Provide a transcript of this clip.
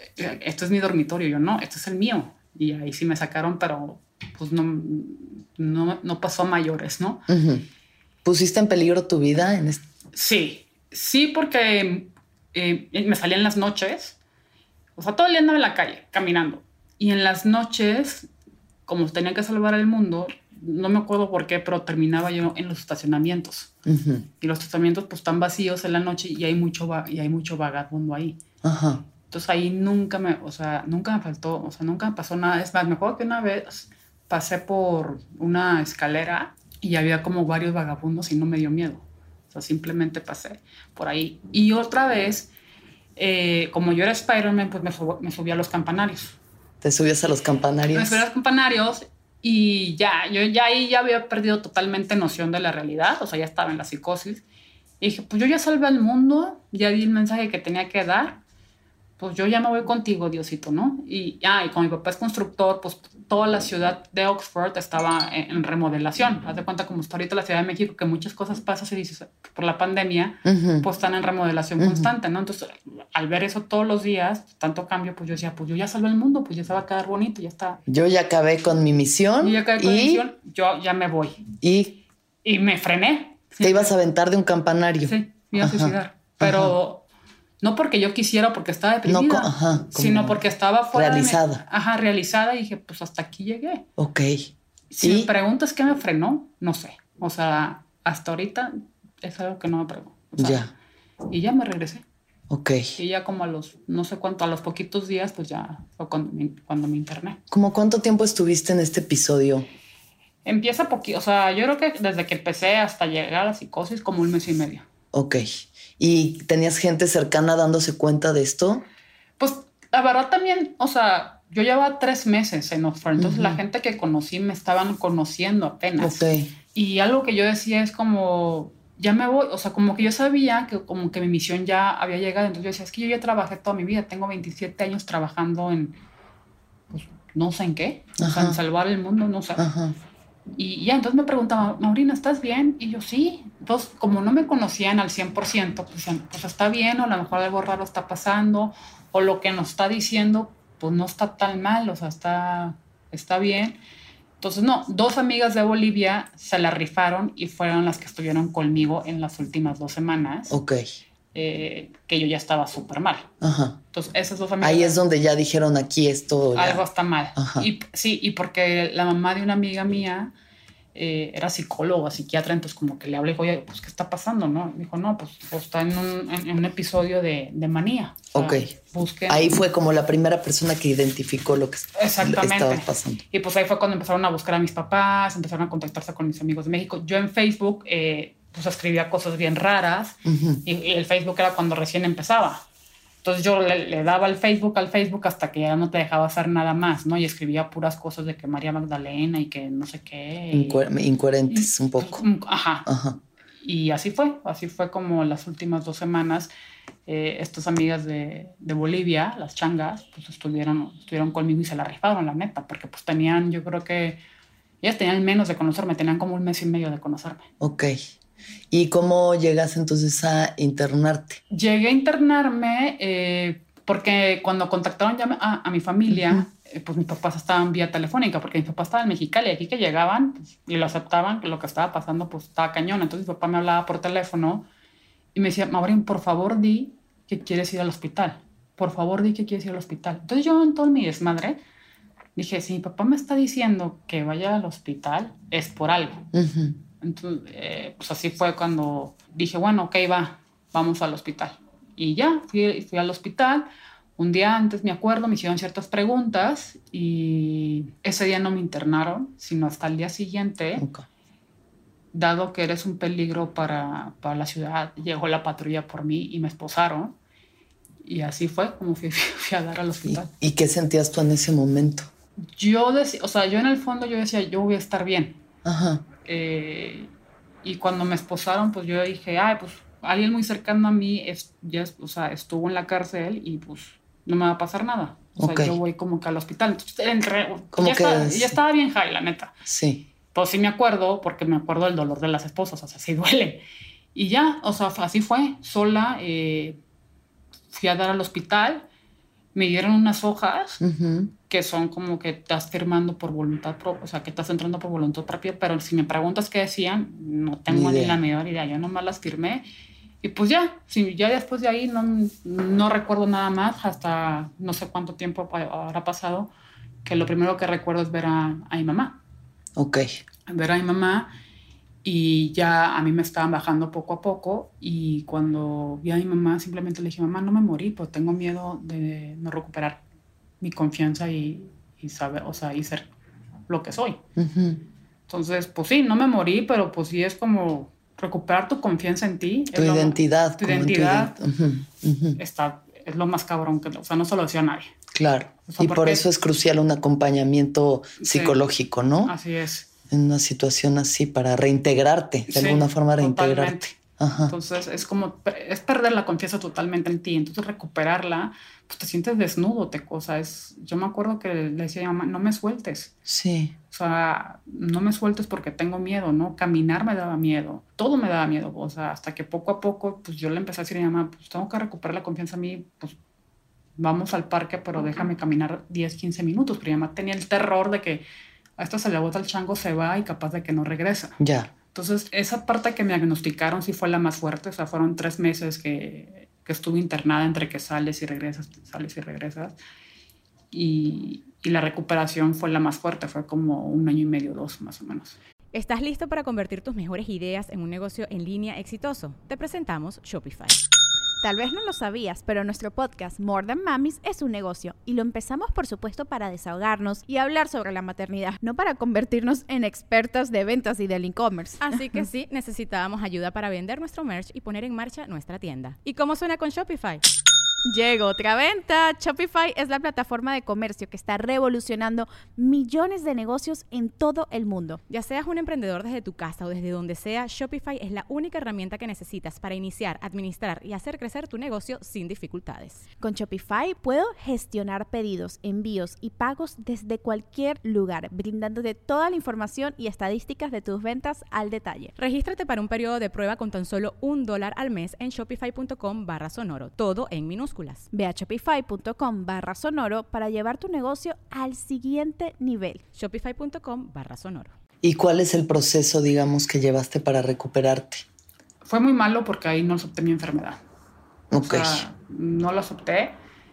esto es mi dormitorio. Yo no, esto es el mío. Y ahí sí me sacaron, pero pues no, no, no pasó a mayores, ¿no? Ujú. ¿Pusiste en peligro tu vida? En este- Sí, sí, porque eh, me salía en las noches. O sea, todo el día andaba en la calle, caminando. Y en las noches, como tenía que salvar al mundo, no me acuerdo por qué, pero terminaba yo en los estacionamientos. Ujú. Y los estacionamientos pues están vacíos en la noche y hay mucho, y hay mucho vagabundo ahí. Ajá. Entonces ahí nunca me, o sea, nunca me faltó, o sea, nunca me pasó nada. Es más, me acuerdo que una vez pasé por una escalera y había como varios vagabundos y no me dio miedo. O sea, simplemente pasé por ahí. Y otra vez, eh, como yo era Spider-Man, pues me, sub- me subí a los campanarios. Te subías a los Me campanarios. subí a los campanarios y ya, yo ya ahí ya había perdido totalmente noción de la realidad, o sea, ya estaba en la psicosis. Y dije, pues yo ya salvé al mundo, ya di el mensaje que tenía que dar, pues yo ya me voy contigo, Diosito, ¿no? Y, ah, y como mi papá es constructor, pues toda la ciudad de Oxford estaba en, remodelación. Haz de cuenta como está ahorita la Ciudad de México, que muchas cosas pasan, se dice, por la pandemia, pues están en remodelación constante, ¿no? Entonces, al ver eso todos los días, tanto cambio, pues yo decía, pues yo ya salvé el mundo, pues ya se va a quedar bonito, ya está. Yo ya acabé con mi misión Y ya acabé con y, la misión, yo ya me voy. y Y me frené. Sí, te ibas a aventar de un campanario. sí, me iba a Ajá, suicidar. Pero no porque yo quisiera, porque estaba deprimida, No, ajá, sino porque estaba fuera de realizada. ajá, realizada y dije, pues hasta aquí llegué. Ok. Si ¿Y? me preguntas qué me frenó, no sé. O sea, hasta ahorita es algo que no me pregunto. O sea, Ya. Y ya me regresé. Ok. Y ya como a los, no sé cuánto, a los poquitos días, pues ya fue cuando me, cuando me interné. ¿Cómo cuánto tiempo estuviste en este episodio? Empieza poquito, o sea, yo creo que desde que empecé hasta llegar a la psicosis, como un mes y medio. Ok. ¿Y tenías gente cercana dándose cuenta de esto? Pues la verdad también, o sea, yo llevaba tres meses en Oxford, entonces la gente que conocí me estaban conociendo apenas. Ok. Y algo que yo decía es como, ya me voy, o sea, como que yo sabía que como que mi misión ya había llegado, entonces yo decía, es que yo ya trabajé toda mi vida, tengo 27 años trabajando en, pues, no sé en qué, o sea, en salvar el mundo, no sé. Ajá. Y ya, entonces me preguntaba, Maurina, ¿estás bien? Y yo, sí. Entonces, como no me conocían al 100%, pues, pues está bien, o a lo mejor algo raro está pasando, o lo que nos está diciendo, pues no está tan mal, o sea, está, está bien. Entonces, no, dos amigas de Bolivia se la rifaron y fueron las que estuvieron conmigo en las últimas dos semanas, Ok. Eh, que yo ya estaba súper mal. Ajá. Entonces, esas dos amigas... Ahí es donde ya dijeron aquí esto. ya. algo está mal. Ajá. Y sí, y porque la mamá de una amiga mía eh, era psicóloga, psiquiatra, entonces como que le hablé, oye, pues, ¿qué está pasando? ¿No? Me dijo, no, pues, pues, está en un, en- en un episodio de, de manía. O sea, Ok. Busquen. Ahí fue como la primera persona que identificó lo que Exactamente. estaba pasando. Y pues ahí fue cuando empezaron a buscar a mis papás, empezaron a contactarse con mis amigos de México. Yo en Facebook, eh, pues escribía cosas bien raras y, y el Facebook era cuando recién empezaba. Entonces yo le, le daba al Facebook, al Facebook, hasta que ya no te dejaba hacer nada más, ¿no? Y escribía puras cosas de que María Magdalena y que no sé qué. Incoher- incoherentes un poco. Mm, Ajá. Ajá. Y así fue, así fue como las últimas dos semanas. eh, estas amigas de, de Bolivia, las changas, pues estuvieron, estuvieron conmigo y se la rifaron, la neta, porque pues tenían, yo creo que ellas tenían menos de conocerme, tenían como un mes y medio de conocerme. Ok. ¿Y cómo llegas entonces a internarte? Llegué a internarme eh, porque cuando contactaron ya a, a mi familia, eh, pues mis papás estaban vía telefónica, porque mi papá estaba en Mexicali, y aquí que llegaban pues, y lo aceptaban, que lo que estaba pasando pues estaba cañón. Entonces mi papá me hablaba por teléfono y me decía, Maureen, por favor di que quieres ir al hospital. Por favor di que quieres ir al hospital. Entonces yo en todo mi desmadre dije, si mi papá me está diciendo que vaya al hospital, es por algo. Ujú. Entonces, eh, pues así fue cuando dije, bueno, ok, va, vamos al hospital. Y ya, fui, fui al hospital. Un día antes, me acuerdo, me hicieron ciertas preguntas y ese día no me internaron, sino hasta el día siguiente, Ok. dado que eres un peligro para, para la ciudad, llegó la patrulla por mí y me esposaron. Y así fue como fui, fui a dar al ¿Y, hospital. y qué sentías tú en ese momento? Yo decía, o sea, yo en el fondo yo decía, yo voy a estar bien. Ajá. Eh, y cuando me esposaron, pues yo dije, ay, pues alguien muy cercano a mí es, ya, o sea, estuvo en la cárcel y pues no me va a pasar nada. O sea, Ok. yo voy como que al hospital. Entonces, entre- Como ya, que estaba, es- ya estaba bien high, la neta. Sí. Pues sí me acuerdo, porque me acuerdo del dolor de las esposas, o sea, sí duele. Y ya, o sea, así fue, sola, eh, fui a dar al hospital, me dieron unas hojas Ujú. Que son como que estás firmando por voluntad propia, o sea, que estás entrando por voluntad propia, pero si me preguntas qué decían, no tengo Ni ni, la menor idea, yo nomás las firmé Y pues ya, sí, ya después de ahí no, no recuerdo nada más, hasta no sé cuánto tiempo habrá pasado, que lo primero que recuerdo es ver a, a mi mamá. Ok. Ver a mi mamá y ya a mí me estaban bajando poco a poco y cuando vi a mi mamá simplemente le dije, mamá, no me morí, pues tengo miedo de no recuperar mi confianza y, y saber, o sea, y ser lo que soy. Entonces, pues sí, no me morí, pero pues sí es como recuperar tu confianza en ti. Tu identidad. tu identidad está, es lo más cabrón que, o sea, no se lo decía a nadie. Claro. y por eso es crucial un acompañamiento psicológico, ¿no? Así es. En una situación así, para reintegrarte, de alguna forma reintegrarte. Entonces es como, es perder la confianza totalmente en ti. Entonces recuperarla, pues te sientes desnudo, te cosa. Es, yo me acuerdo que le decía a mi mamá, no me sueltes. Sí. O sea, no me sueltes porque tengo miedo, ¿no? Caminar me daba miedo, todo me daba miedo. O sea, hasta que poco a poco, pues yo le empecé a decir a mi mamá, pues tengo que recuperar la confianza en mí, pues vamos al parque, pero déjame caminar 10, 15 minutos. Pero mi mamá tenía el terror de que a esto se le bota el chango, se va y capaz de que no regresa. Ya. Entonces, esa parte que me diagnosticaron sí fue la más fuerte, o sea, fueron tres meses que, estuve internada entre que sales y regresas, sales y regresas. Y la recuperación fue la más fuerte, fue como un año y medio, dos más o menos. ¿Estás listo para convertir tus mejores ideas en un negocio en línea exitoso? Te presentamos Shopify. Tal vez no lo sabías, pero nuestro podcast More Than Mamis es un negocio y lo empezamos por supuesto para desahogarnos y hablar sobre la maternidad, no para convertirnos en expertas de ventas y del e-commerce. Así que sí, necesitábamos ayuda para vender nuestro merch y poner en marcha nuestra tienda. ¿Y cómo suena con Shopify? Llegó otra venta. Shopify es la plataforma de comercio que está revolucionando millones de negocios en todo el mundo. Ya seas un emprendedor desde tu casa o desde donde sea, Shopify es la única herramienta que necesitas para iniciar, administrar y hacer crecer tu negocio sin dificultades. Con Shopify puedo gestionar pedidos, envíos y pagos desde cualquier lugar, brindándote toda la información y estadísticas de tus ventas al detalle. Regístrate para un periodo de prueba con tan solo un dólar al mes en shopify.com barra sonoro, todo en minúsculas Ve a shopify.com barra sonoro para llevar tu negocio al siguiente nivel. Shopify.com barra sonoro. ¿Y cuál es el proceso, digamos, que llevaste para recuperarte? Fue muy malo porque ahí no acepté mi enfermedad. Ok. O sea, no lo acepté